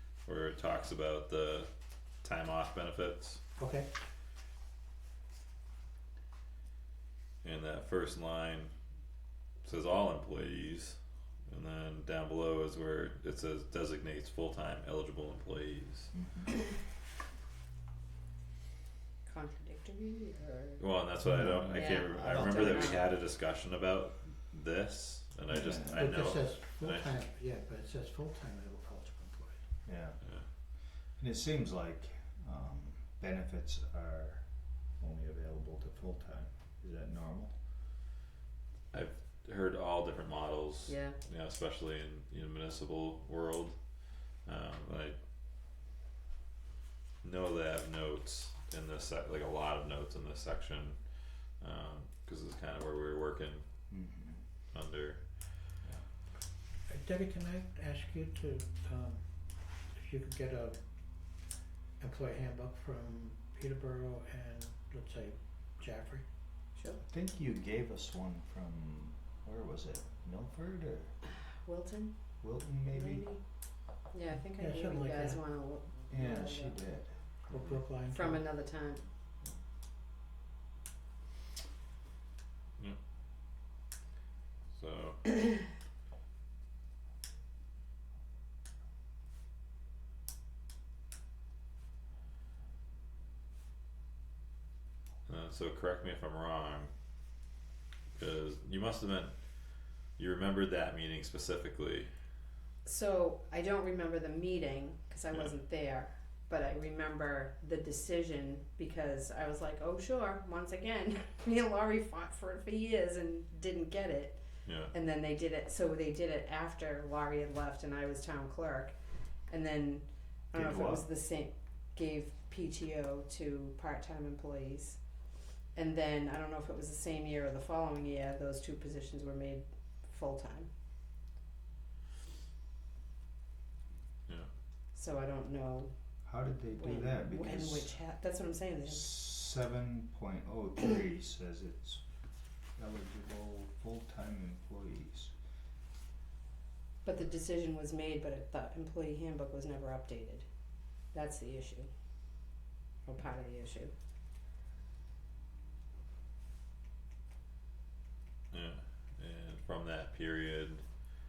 where it talks about the time off benefits. okay, And that first line says all employees, and then down below is where it says designates full-time eligible employees. Contradictory or? Well, and that's what I don't, I can't, Yeah. rem- I I don't remember that think- we had a discussion about this, and I just, I but know, it says and I- full-time, yeah, but it says full-time eligible employee, Yeah, Yeah. and it seems like, um, benefits are only available to full-time, is that normal? heard all different models. Yeah, you know, especially in you know, municipal world. Um, I know they have notes in this sec- like a lot of notes in this section, because it's kind of where we were working Mm-hmm. under. Uh, Debbie, can I ask you to, um, if you could get a employee handbook from Peterborough and, let's say, Jaffrey? sure. I think you gave us one from, where was it, Milford or Wilton, Wilton maybe? maybe? Yeah, I think I Yeah, gave something you like guys that. one a little. Yeah, she did. Or Brookline? From too? another time. So Uh, so correct me if I'm wrong, because you must have been, you remembered that meeting specifically. So I don't remember the meeting, cause I Yeah. wasn't there, but I remember the decision, because I was like, oh, sure, once again. Me and Laurie fought for it for years and didn't get it, Yeah. and then they did it, so they did it after Laurie had left and I was town clerk. And then, I don't know Did if it what? was the same, gave PTO to part-time employees. And then, I don't know if it was the same year or the following year, those two positions were made full-time. Yeah. So I don't know How did they when, do that? when, which Because ha- that's what I'm saying, they- seven point oh three says it's eligible full-time employees. but the decision was made, but it, the employee handbook was never updated. That's the issue. Or part of the issue. Yeah, and from that period,